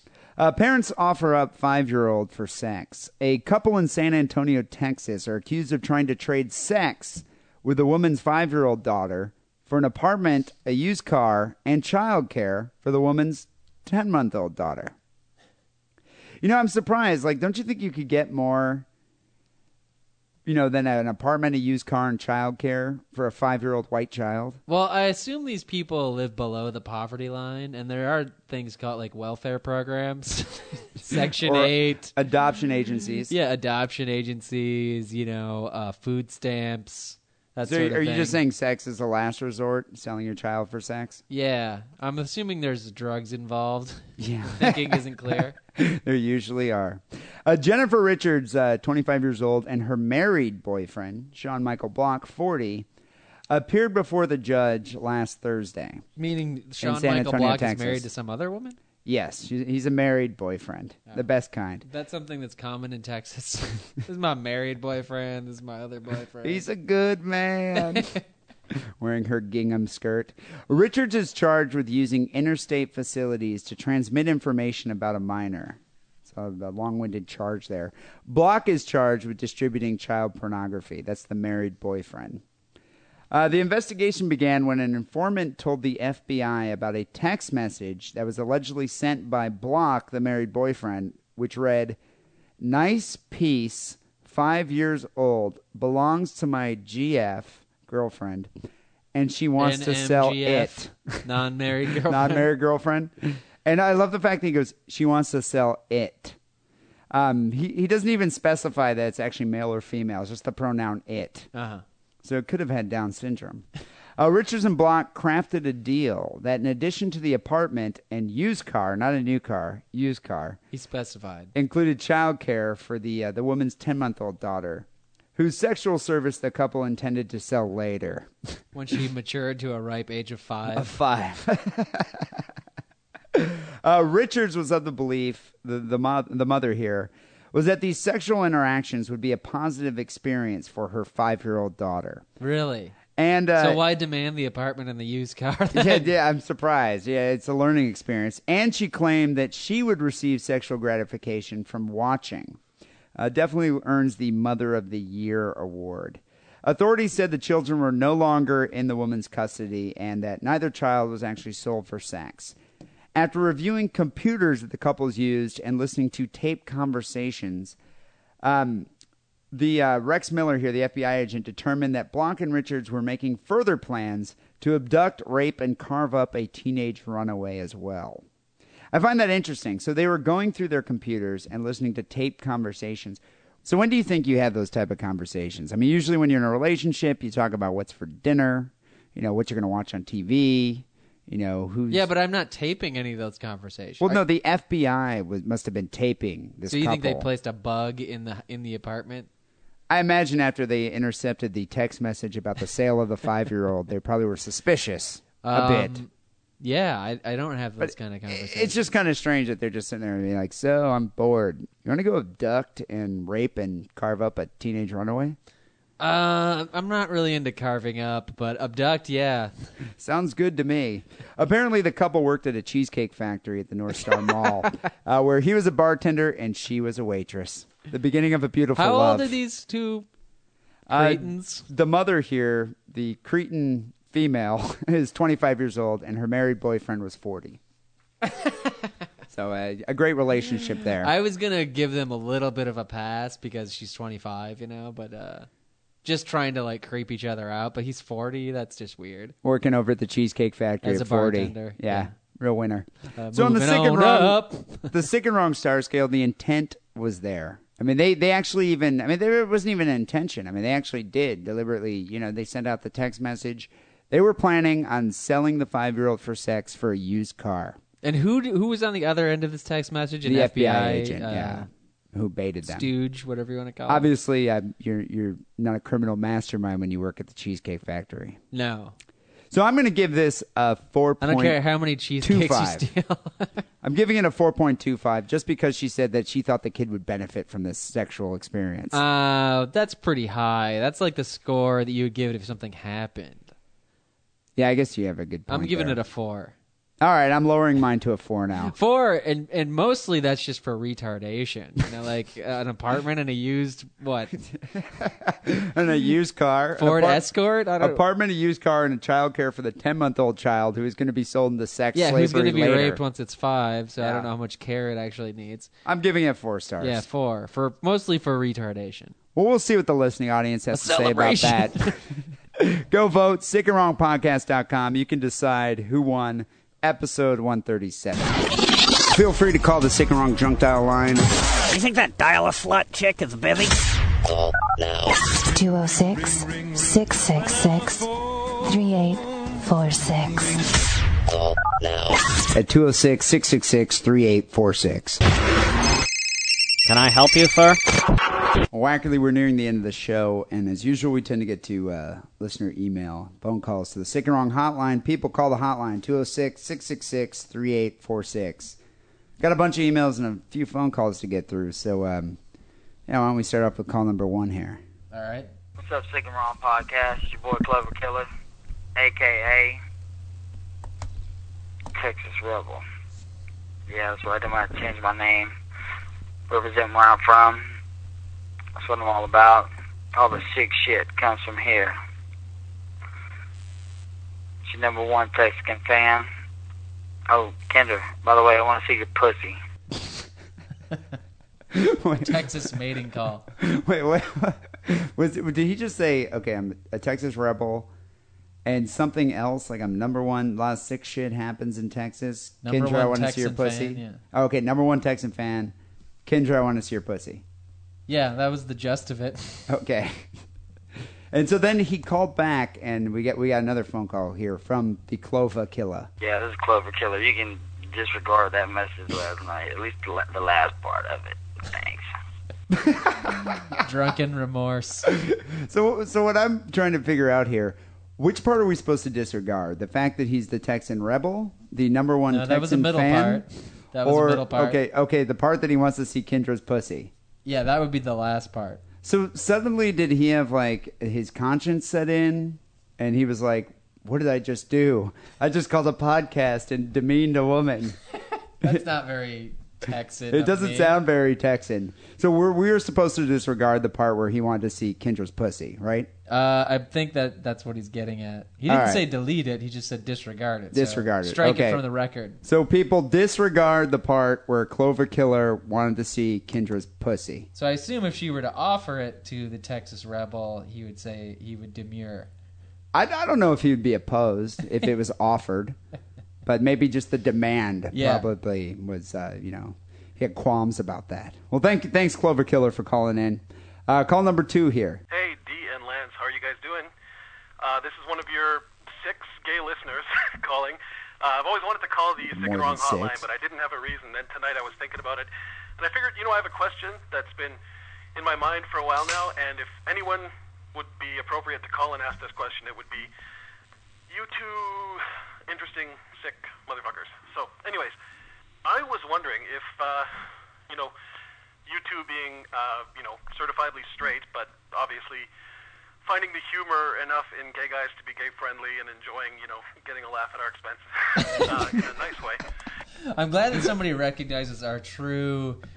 Uh, parents offer up five year old for sex. A couple in San Antonio, Texas, are accused of trying to trade sex with a woman's five year old daughter for an apartment, a used car, and childcare for the woman's 10 month old daughter. You know, I'm surprised. Like, don't you think you could get more, you know, than an apartment, a used car, and childcare for a five year old white child? Well, I assume these people live below the poverty line, and there are things called like welfare programs, Section Or Eight. Adoption agencies. Yeah, adoption agencies, you know, uh, food stamps. That So sort of are you just saying thing. sex is a last resort, selling your child for sex? Yeah, I'm assuming there's drugs involved. Yeah. thinking isn't clear. there usually are. Uh, Jennifer Richards, uh, 25 years old, and her married boyfriend, Sean Michael Block, 40, appeared befefore the judge last Thursday. Meaning Sean San Michael Antonio, Block Texas. is married to some other woman. Yes, she- he's a married boyfriend, the best kind. That's something that's common in Texas. this is my married boyfriend. This is my other boyfriend. He's a good man. Wearing her gingham skirt. Richards is charged with using interstate facilities to transmit information about a minor. So a long winded charge there. Block is charged with distributing child pornography. That's the married boyfriend. Uh, the investigation began when an informant told the FBI about a text message that was allegedly sent by Block, the married boyfriend, which read, Nice piece, five years old, belongs to my GF, girlfriend, and she wants to sell NMGF, it. Non-married girlfriend. Not married girlfriend. And I love the fact that he goes, she wants to sell it. Um, he, he doesn't even specify that it's actually male or female. It's just the pronoun it. Uh-huh. So it could have had Down syndrome. Uh, Richards and Block crafted a deal that in addition to the apartment and used car, not a new car, used car, He specified. included childcare for the, uh, the woman's 10-month-old daughter, whose sexual service the couple intended to sell later. When she matured to a ripe age of A five. five. uh, Richards was of the belief, the, the, mo- the mother here, was that these sexual interactions would be a positive experience for her five-year-old daughter. Really? And uh, So why demand the apartment and the used car? then? yeah, yeah, I'm surprised. Yeah, it's a learning experience. And she claimed that she would receive sexual gratification from watching. Uh, definitely earns the Mother of the Year award. Authorities said the children were no longer in the woman's custody and that neither child was actually sold for sex. After reviewing computers that the couples used and listening to tape conversations, um, the uh, Rex Miller here, the FBI agent, determined that Blanc and Richards were making further plans to abduct, rape, and carve up a teenage runaway as well. I find that interesting. So they were going through their computers and listening to tape conversations. So when do you think you have those type of conversations? I mean, usually when you're in a relationship, you talk about what's for dinner, you know, what you're going to watch on TV, you know, who's Yeah, but I'm not taping any of those conversations. well, no, the FBI was must have been taping this. so you think they couple. placed a bug in the in the apartment? I imagine after they intercepted the text message about the sale of the five-year-old, they probably were suspicious a bit. Um, Yeah, I, I don't have those kind of conversations. It's just kind of strange that they're just sitting there and being like, "So I'm bored. You want to go abduct and rape and carve up a teenage runaway? Uh, I'm not really into carving up, but abduct, yeah. Sounds good to me." Apparently, the couple worked at a cheesecake factory at the North Star Mall, uh, where he was a bartender and she was a waitress. The beginning of a beautiful How love. old are these two Uh, Cretans? the mother here, the Cretan female, is 25 years old, and her married boyfriend was 40. so uh, a great relationship there. I was gonna give them a little bit of a pass because she's 25, you know, but uh, just trying to like creep each other out. But he's 40. That's just weird. Working over at the Cheesecake Factory As at a 40. bartender, Yeah, yeah. real winner. Uh, so on the moving sick and on wrong, up. the sick and wrong star scale, the intent was there. I mean, they, they actually even, I mean, there wasn't even an intention. I mean, they actually did deliberately, you know, they sent out the text message. They were planning on selling the five year old for sex for a used car. And who d- who was on the other end of this text message? An the FBI, FBI, agent, uh, yeah, who baited them. stooge, whatever you want to call. it. Obviously, uh, you're you're not a criminal mastermind when you work at the Cheesecake Factory. No, So I'm going to give this a four. I don't care how many cheesecakes you 25. steal. I'm giving it a four point two five just because she said that she thought the kid would benefit from this sexual experience. uh, that's pretty high. That's like the score that you would give it if something happened. yeah, I guess you have a good. Point I'm giving it a four. a. All right, I'm lowering mine to a four now. Four, and and mostly that's just for retardation. You know, like uh, an apartment and a used what and a used car, an Ford apart- Escort. I don't, apartment, a used car, and a child care for the ten month old child who is going to be sold into sex yeah, slavery who's going to be later. raped once it's five? So I Yeah. don't know how much care it actually needs. I'm giving it four stars. Yeah, four for mostly for retardation. Well, we'll see what the listening audience has to say about celebration. that. Go vote, sickandwrongpodcast.com. You can decide who won episode 137. Feel free to call the Sick and Wrong Junk Dial line. You think that dial a slut chick is busy? 206 666 3846. at 206 666 3846. Can I help you, sir? Wackily, we're nearing the end of the show, and as usual, we tend to get to uh, listener email, phone calls to oh the Sick and Wrong hotline. People call the hotline 206 666 3846. Got a bunch of emails and a few phone calls to get through. So, um, yeah, why don't we start off with call number one here? All right. What's up, Sick and Wrong Podcast? It's your boy Clever Killer, aka Texas Rebel. Yeah, that's right. I might change my name, represent where I'm from. That's what I'm all about. All the sick shit comes from here. It's your number one Texican fan. Oh, Kendra, by the way, I want to see your pussy. wait, Texas mating call. wait, wait. Was did he just say, okay, I'm a Texas rebel and something else? Like I'm number one. A lot of sick shit happens in Texas. Number Kendra, one I want to see your Texan pussy. fan, yeah. oh, okay, number one Texan fan. Kendra, I want to see your pussy. Yeah, that was the gist of it. Okay. And so then he called back, and we get we got another phone call here from the Clova Killa. Yeah, this is Clover Killer. You can disregard that message last night, at least the, la- the last part of it. Thanks. Drunken remorse. So so what I'm trying to figure out here, which part are we supposed to disregard? The fact that he's the Texan rebel, the number one No, Texan that was the middle fan, part. That was or the middle part. okay, okay, the part that he wants to see Kendra's pussy. Yeah, that would be the last part. So suddenly, did he have like his conscience set in, and he was like, "What did I just do? I just called a podcast and demeaned a woman." That's not very Texan. It of doesn't me. sound very Texan. So we're we're supposed to disregard the part where he wanted to see Kendra's pussy, right? Uh, I think that that's what he's getting at. He didn't All right. say delete it. He just said disregard it. So Disregard it. Strike Okay. it from the record. So people disregard the part where Clover Killer wanted to see Kendra's pussy. So I assume if she were to offer it to the Texas rebel, he would say he would demur. I, I don't know if he'd be opposed if it was offered, but maybe just the demand Yeah. probably was uh, you know he had qualms about that. Well, thank you, thanks Clover Killer for calling in. Uh, call number two here. Hey, D and Lance, how are you guys doing? Uh, this is one of your six gay listeners calling. Uh, I've always wanted to call the Sick More and than Wrong hotline, six. but I didn't have a reason. Then tonight I was thinking about it, and I figured, you know, I have a question that's been in my mind for a while now, and if anyone would be appropriate to call and ask this question, it would be you two interesting, sick motherfuckers. So, anyways, I was wondering if, uh, you know, you two being, uh, you know, certifiably straight, but obviously finding the humor enough in gay guys to be gay friendly and enjoying, you know, getting a laugh at our expense uh, in a nice way. I'm glad that somebody recognizes our true